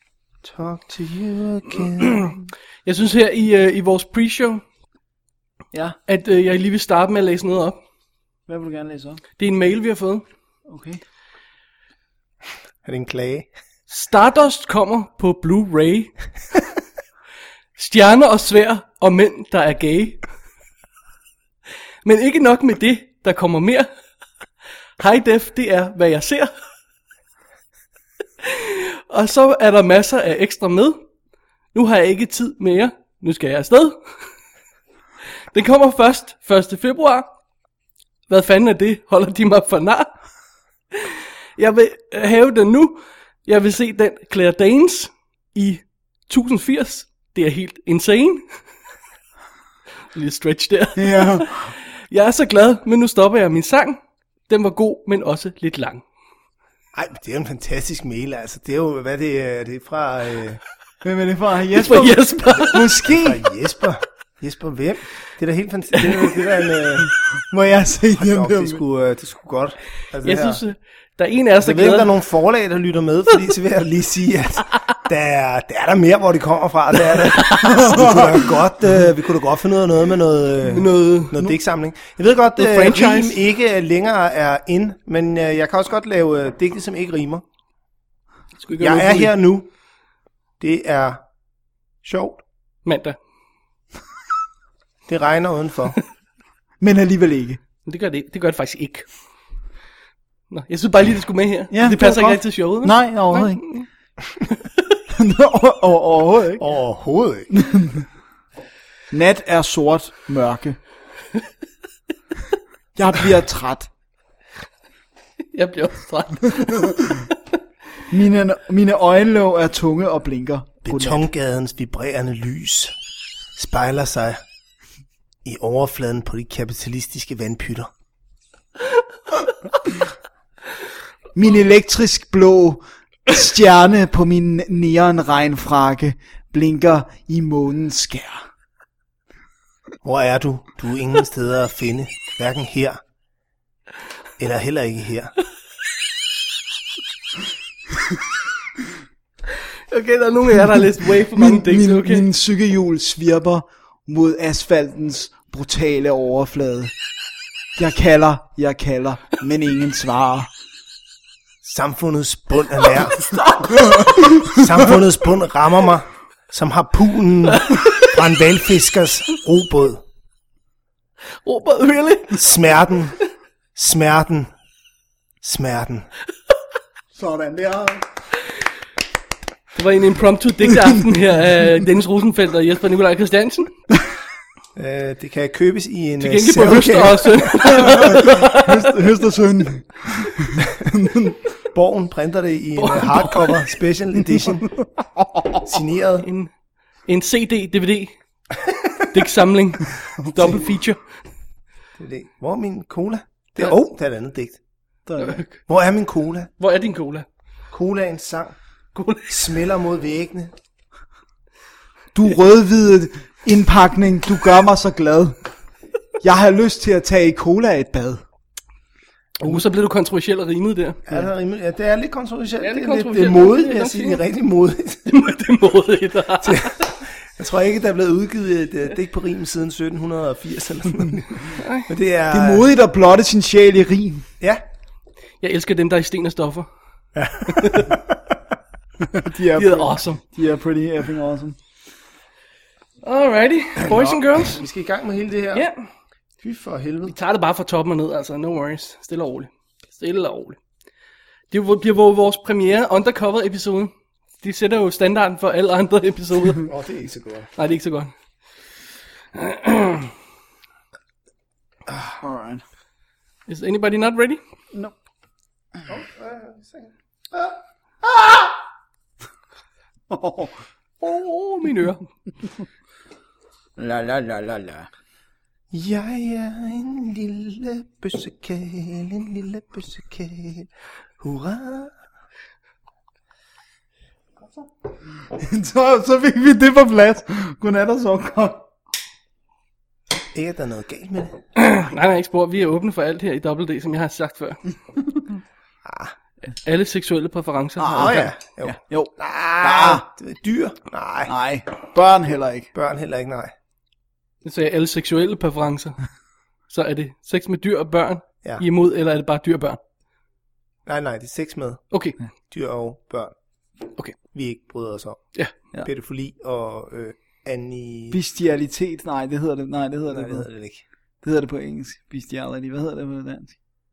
talk to you again. Jeg synes her i, øh, i vores pre-show, Ja, at øh, jeg lige vil starte med at læse noget op. hvad vil du gerne læse op? Det er en mail, vi har fået. Okay. er det en klage? Stardust kommer på Blu-ray. Stjerner og svær og mænd, der er gay. Men ikke nok med det, der kommer mere. High Def, det er, hvad jeg ser. og så er der masser af ekstra med. Nu har jeg ikke tid mere. Nu skal jeg afsted. Den kommer først 1. februar. Hvad fanden er det? Holder de mig for nar? Jeg vil øh, have den nu. Jeg vil se den Claire Danes i 1080. Det er helt insane. Lille stretch der. Ja. Jeg er så glad, men nu stopper jeg min sang. Den var god, men også lidt lang. Ej, men det er jo en fantastisk mail, altså. Det er jo, hvad det er, er det er fra... Øh, Hvem er det fra? For Jesper? Jesper. måske! Fra Jesper. Jesper, hvem? Det er da helt fantastisk. Det er, det er da en... Øh, Må jeg se den Nå, der? det skulle, øh, det skulle godt. Altså, Jeg det her. synes, øh, der er en af os, der Jeg ved ikke, om der glæder. er nogle forlag, der lytter med, fordi så vil jeg lige sige, at der, er- der er der mere, hvor det kommer fra. Der er der. Vi, kunne da godt, øh, vi kunne da godt finde ud af noget med noget, øh, Noget- noget digtsamling. Jeg ved godt, Noget at franchise. rim ikke længere er in, men øh, jeg kan også godt lave øh, digte, som ikke rimer. Skulle ikke Jeg være er noget her nu. Det er sjovt. muligt. Mandag. Det regner udenfor. Men alligevel ikke. Men det gør det, ikke. det gør det faktisk ikke. Nå, jeg synes bare lige, det skulle med her. Ja, det det passer var ikke godt. rigtig til showet. vel? Nej, overhovedet ikke. Nå, o- o- overhovedet ikke. Overhovedet ikke. Nat er sort mørke. Jeg bliver træt. Jeg bliver også træt. Mine, mine øjenlåg er tunge og blinker. Godnat. Betongadens vibrerende lys spejler sig i overfladen på de kapitalistiske vandpytter. Min elektrisk blå stjerne på min neonregnfrakke blinker i månens skær. Hvor er du? Du er ingen steder at finde. Hverken her, eller heller ikke her. Okay, der er nogle af jer, der har læst way for mange digte, min, okay? min cykelhjul svirper mod asfaltens brutale overflade. Jeg kalder, jeg kalder, men ingen svarer. Samfundets bund er nær. Samfundets bund rammer mig, som har pulen fra en valfiskers robåd. Robert, really? Smerten, smerten, smerten. Sådan der. Det var en impromptu digteaften her af Dennis Rosenfeldt og Jesper Nikolaj Christiansen. Øh, det kan købes i en øh, Gengæld på høst også. Høst og søn. Borgen printer det i en øh, hardcover special edition. Signeret. En, en CD, DVD, digtsamling, dobbelt feature. DVD. Hvor er min cola? Det er, oh, der er et andet digt. Hvor er min cola? Hvor er din cola? Colaens sang Cola. smelter mod væggene. Du rødhvide indpakning, du gør mig så glad. Jeg har lyst til at tage i cola et bad. Uh, så blev du kontroversiel og rimet der. Ja, det er, rimelig, ja, det er lidt kontroversielt. Det er lidt Det er kontroversielt, det modigt, vil vil jeg jeg nok sige. sige. Det er rigtig modigt. det er modigt. Jeg tror ikke, der er blevet udgivet et uh, digt på rim siden 1780 eller sådan noget. Men det er... Det er modigt at blotte sin sjæl i rim. Ja. Jeg elsker dem, der er i sten og stoffer. De er, De er awesome. de er pretty effing awesome. Alrighty, boys and girls. Vi skal i gang med hele det her. Ja, Fy for helvede. vi tager det bare fra toppen og ned, altså. No worries. Stille og roligt. Stille og roligt. Det jo- bliver vores premiere undercover episode. De sætter jo standarden for alle andre episoder. Åh, oh, det er ikke så godt. Nej, det er ikke så godt. Alright. Is anybody not ready? No. Åh, oh, mine ører. La la la la la. Jeg er en lille bøssekæl, en lille bøssekæl. Hurra. så, så fik vi det på plads. Godnat og så godt. Ikke, at der er noget galt med det. Nej, nej, ikke spor. Vi er åbne for alt her i WD, som jeg har sagt før. Alle seksuelle præferencer. Ah, har Nå adgang. ja, jo. Ja. Jo, Ah, det er dyr. Nej. nej. Børn heller ikke. Børn heller ikke, nej. Nu sagde jeg alle seksuelle præferencer. Så er det sex med dyr og børn, Ja. ja. I er imod, eller er det bare dyr og børn? Nej, nej, det er sex med Okay, dyr og børn. Okay. Vi ikke bryder os om. ja. Ja. Pædofili og øh, ani... Bestialitet, nej, det hedder det, nej, det hedder Nej, det, det hedder det. det ikke. det hedder det på engelsk. Bestiality, hvad hedder det på dansk?